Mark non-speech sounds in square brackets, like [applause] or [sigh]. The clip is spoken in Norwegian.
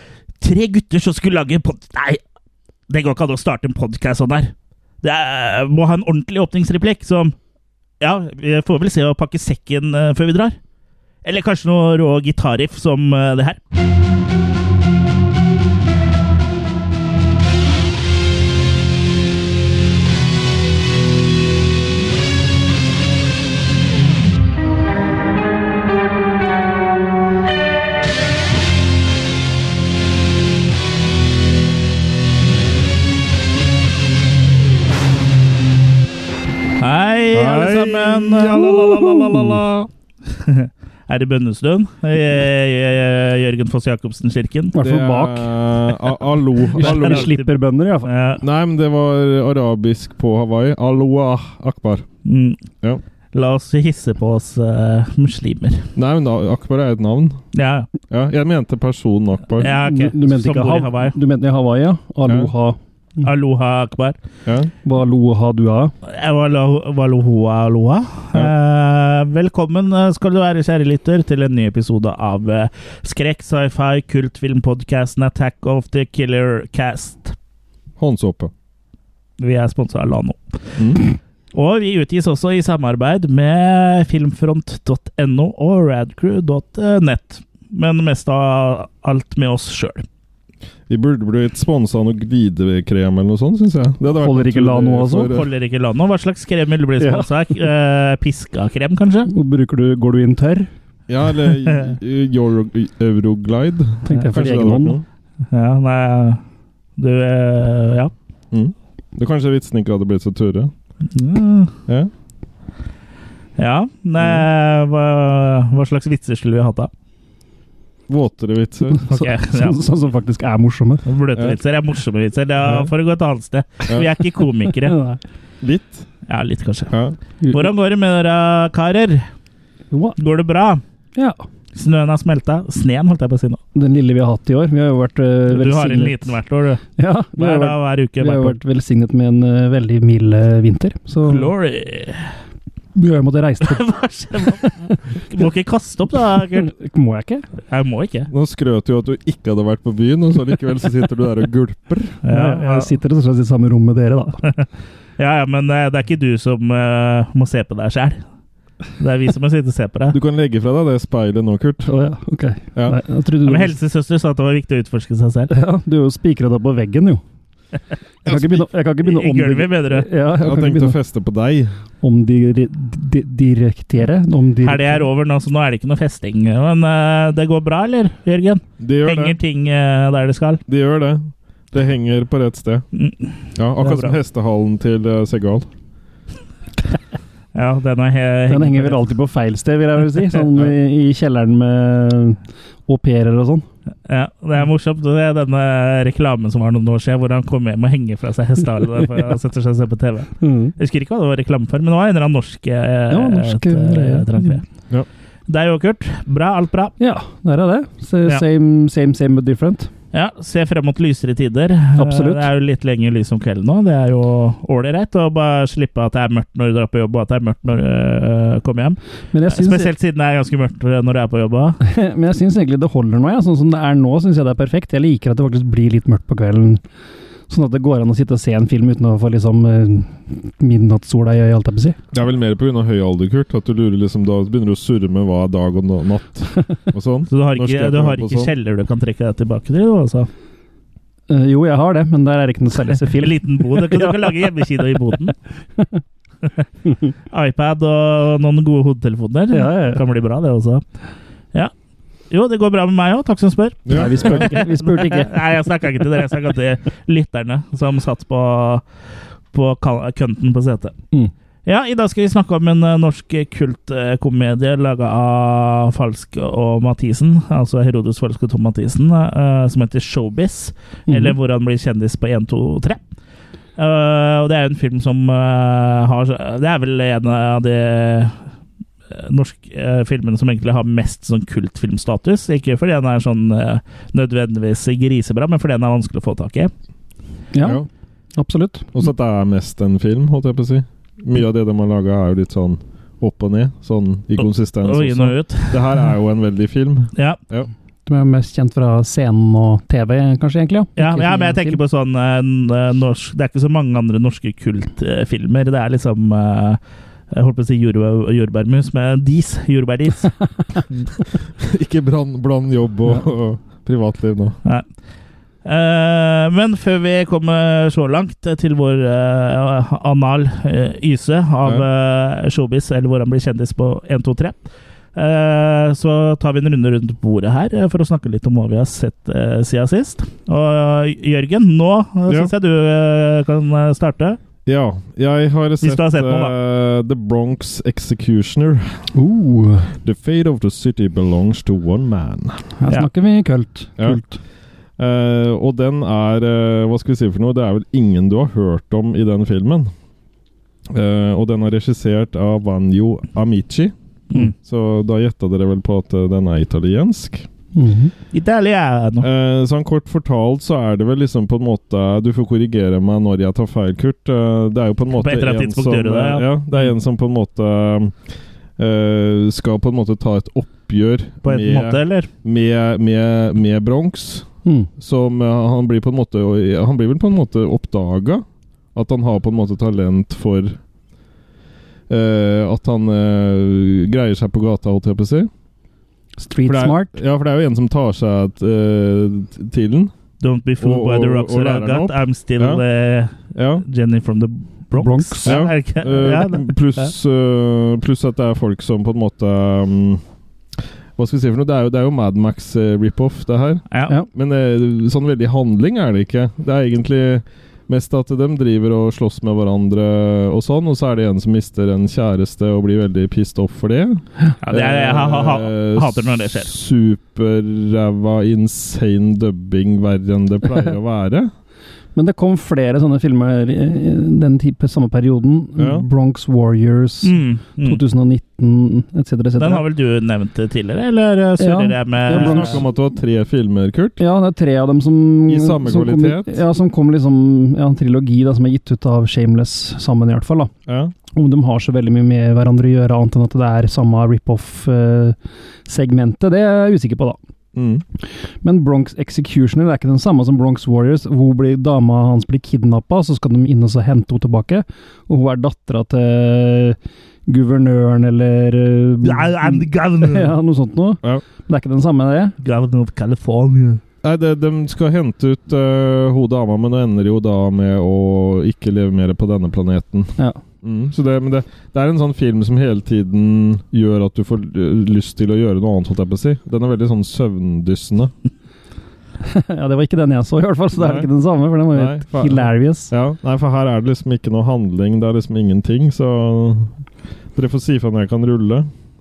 tre gutter som skulle lage pod... Nei, det går ikke an å starte en podkast sånn der. Det er, må ha en ordentlig åpningsreplikk som Ja, vi får vel se å pakke sekken eh, før vi drar. Eller kanskje noe rå gitarriff som eh, det her. Hei, alle sammen. jalalalalala. [laughs] Er det bønnestund? I- i- i- Jørgen Foss Jacobsen-kirken? I hvert fall bak. Hallo Allo. Allo. Vi slipper bønder, iallfall. Ja. Nei, men det var arabisk på Hawaii. Aloha akbar. Mm. Ja. La oss hisse på oss uh, muslimer. Nei, men akbar er et navn. Ja, Ja, jeg mente personen akbar. ja okay. Du, du mente ikke Hawaii. Du mente i Hawaii, ja? Aloha. Aloha akbar. Ja. Waloha dua. har? Waloha aloha. Eh, velkommen eh, skal du være, kjære lytter, til en ny episode av eh, skrekk, sci-fi, kultfilmpodkasten Attack of the Killer Cast. Håndsåpe. Vi er sponsa av Lano. Mm. [clears throat] Og vi utgis også i samarbeid med filmfront.no og radcrew.net. Men mest av alt med oss sjøl. Vi burde blitt sponsa av noe glidekrem eller noe sånt, syns jeg. Det hadde Holder ikke Lano også? for- Holder ikke Lano. Hva slags krem vil du bli sponsa av? uh, Piskakrem, kanskje? Bruker du, går du inn tørr? Ja, eller [laughs] Euro, Euroglide. Tenkte jeg for egen hånd. Ja, nei Du uh, Ja. Mm. Det Kanskje vitsene ikke hadde blitt så tørre. Mm. Ja. Ja. Nei, hva, hva slags vitser skulle vi hatt da? Våtere vitser. [laughs] Okay, Så, ja. sånn, sånn som faktisk er morsomme. Bløte vitser er morsomme vitser. Da får det gå et annet sted. Vi er ikke komikere. [laughs] Litt. Ja, litt, kanskje. Hvordan går det med dere, karer? Går det bra? Ja. Snøen har smelta. Sneen, holdt jeg på å si nå. Den lille vi har hatt i år. Vi har jo vært uh, Du har en liten hvert år, du. Ja, Hver vært, hver uke. vi har vært velsignet med en uh, veldig mild eh, vinter. Så Glory. Vi har jo reise [laughs] Hva skjer? Du må ikke kaste opp, da, Kurt. Må jeg ikke? Jeg må ikke. Nå skrøt du at du ikke hadde vært på byen, og så likevel så sitter du der og gulper. Ja. Jeg sitter rett og slett i samme rom med dere, da. [laughs] ja, ja men eh, det er ikke du som uh, må se på deg sjæl. Det er vi som må sitte og se på deg. Du kan legge fra deg det speilet nå, Kurt. Å ja, ok. Ja. Nei, jeg Ja, men helsesøster sa at det var viktig å utforske seg selv. Ja, du er jo spikra deg på veggen, jo. Jeg kan ikke begynne, jeg kan ikke begynne I å gulvet, mener du? Ja, jeg Jeg har tenkt å feste på deg. å omdirektere. Helga er over nå, så nå er det ikke noe festing. Men uh, det går bra, eller, Jørgen? Det gjør Henger det. ting uh, der det skal? Det gjør det. Det henger på rett sted. Mm. Ja, Akkurat som hestehalen til uh, Segal. [laughs] Ja, den, er Den henger vel alltid på feil sted, vil jeg vel si. [laughs] Sånn i, i kjelleren med au pairer og sånn. Ja, det er morsomt. Det er denne reklamen som var noen år siden, hvor han kom hjem og henger fra seg hestehalen for å sette seg og se på TV. Mm. Jeg husker ikke hva det var reklame for, men det var en eller annen norsk eh, Ja, norsk, et, eh, greier. dragkre. Ja. Deg. Bra, alt bra. Ja, der er det. Same, same, same but different. Ja, se frem mot lysere tider. Absolutt. Eh, Det er jo litt lenger lys om kvelden nå. Det er jo ålreit å bare slippe at det er mørkt når du drar på jobb, og at det er mørkt når du øh, kommer hjem. Men jeg syns, Spesielt siden det er ganske mørkt når du er på jobb. [laughs] men jeg syns egentlig det holder nå, ja. Sånn som det er nå, syns jeg det er perfekt. Jeg liker at det faktisk blir litt mørkt på kvelden. Sånn at det går an å sitte og se en film uten å få liksom eh, midnattssola i øyet, holdt jeg på å si. Det er vel mer pga. høy alder, Kurt. At du lurer liksom Da begynner du å surre med hva er dag og natt og sånn. [laughs] Så du har ikke, du har ikke sånn. kjeller du kan trekke deg tilbake til? du, Altså. Uh, jo, jeg har det, men der er det ikke noe særlig å se En film. liten bod. Du kan, du kan [laughs] lage hjemmekino i boden. [laughs] iPad og noen gode hodetelefoner. Ja, ja, ja. Kan bli bra, det også. Ja. Jo, det går bra med meg òg. Takk som spør. Nei, vi spurte ikke. Vi spurte ikke. [laughs] Nei, jeg snakka ikke til dere. Jeg snakka til lytterne som satt på, på kønten på setet. Mm. Ja, i dag skal vi snakke om en eh, norsk kultkomedie laga av Falsk og Mathisen, altså Herodes Falsk og Tom Mathisen, eh, som heter Showbiz, Mhm. eller Hvor han blir kjendis på 1, 2, 3. Eh, og det er jo en film som eh, har Det er vel en av de eh, norske eh, filmene som egentlig har mest sånn kultfilmstatus. Ikke fordi den er sånn eh, nødvendigvis grisebra, men fordi den er vanskelig å få tak i. Ja, Ja. absolutt. Også at det er mest en film, holdt jeg på å si. Mye av det de har laga, er jo litt sånn opp og ned, sånn i konsistens Og inn også. og ut. [laughs] Det her er jo en veldig film. Ja. Du er mest kjent fra scenen og TV, kanskje, egentlig? Ja, ja, ja, men jeg film. tenker på sånn eh, eh, norsk Det er ikke så mange andre norske kultfilmer. Det er liksom eh, Jeg holdt på å si jordbær, jordbærmus, men dis. Jordbærdis. [laughs] Ikke bland, bland jobb og, og privatliv nå. Nei. Uh, men før vi kommer så langt til vår uh, anal uh, yse av uh, showbiz, eller hvor han blir kjendis på 1, 2, 3, eh, så tar vi en runde rundt bordet her for å snakke litt om hva vi har sett siden sist. Og Jørgen, nå uh, Ja. syns jeg du kan starte. Ja, jeg har sett, har sett eh, The Bronx Executioner. Uh, The fate of the city belongs to one man. her Ja. snakker vi kult. Ja. kult. Eh, og den er eh, Hva skal vi si for noe? Det er vel ingen du har hørt om i den filmen. Eh, og den er regissert av Vanjo Amici. Mm. Så da gjetta dere vel på at den er italiensk. Mhm. Italiano. Eh, sånn kort fortalt så er det vel liksom på en måte Du får korrigere meg når jeg tar feil, Kurt. Eh, det er jo på en måte på en som, det, ja. ja. Det er en som på en måte eh, skal på en måte ta et oppgjør På en med, måte, eller? med, med, med Bronx. Mm. Som eh, han blir på en måte Han blir vel på en måte oppdaga. At han har på en måte talent for eh, At han eh, greier seg på gata, holdt jeg på å si. Street For er, smart. Ja, for det er jo en som tar seg uh, til den. Don't be fooled Og- by the rocks that I got. I'm still eh, Ja. Jenny from the Bronx. Bronx. [laughs] Ja, Ja. Eh, ja, det- pluss uh, plus at det er folk som på en måte um, Hva skal vi si for noe? Det er jo, det er jo Mad Max eh, rip-off, det her. ja. Ja. Men eh, sånn veldig handling er det ikke. Det er egentlig mest at de driver og slåss med hverandre og sånn, og så er det en som mister en kjæreste og blir veldig pissed off for det. Ja, det er, jeg ha, ha, ha, Eh, hater når det skjer. Superræva, insane dubbing verre enn det pleier å være. Men det kom flere sånne filmer i den type samme perioden. Ja. Bronx Warriors, Mm, mm. 2019 etc. Et Den har vel du nevnt tidligere, eller eh, surrer Ja. jeg med Ja, Du Bronx. snakker om at du har tre filmer, Kurt. Ja, det er tre av dem som I samme som kom- kvalitet? ja, som kom liksom Ja, en trilogi da, som er gitt ut av Shameless sammen, i hvert fall. da. Ja. Om de har så veldig mye med hverandre å gjøre, annet enn at det er samme rip-off-segmentet, det er jeg usikker på, da. Mm. Men Bronx Executioner det er ikke den samme som Bronx Warriors, hvor blir dama hans blir kidnappa, så skal de inn og så hente henne tilbake. Og hun er dattera til guvernøren eller yeah, I'm the governor. [laughs] Ja, noe sånt noe. Ja. Men det er ikke den samme, det? Governor of California. Nei, det, de skal hente ut uh, hun dama, men det ender jo da med å ikke leve mer på denne planeten. Ja. Mm, så det, men det, det er en sånn film som hele tiden gjør at du får eh, lyst til å gjøre noe annet, holdt jeg på å si. Den er veldig sånn søvndyssende. [laughs] ja, det var ikke den jeg så, i hvert fall, så det er Nei. ikke den samme, for den var jo Nei, helt for, hilarious. Ja, nei, for her er det liksom ikke noe handling, det er liksom ingenting, så dere får si fra når jeg kan rulle.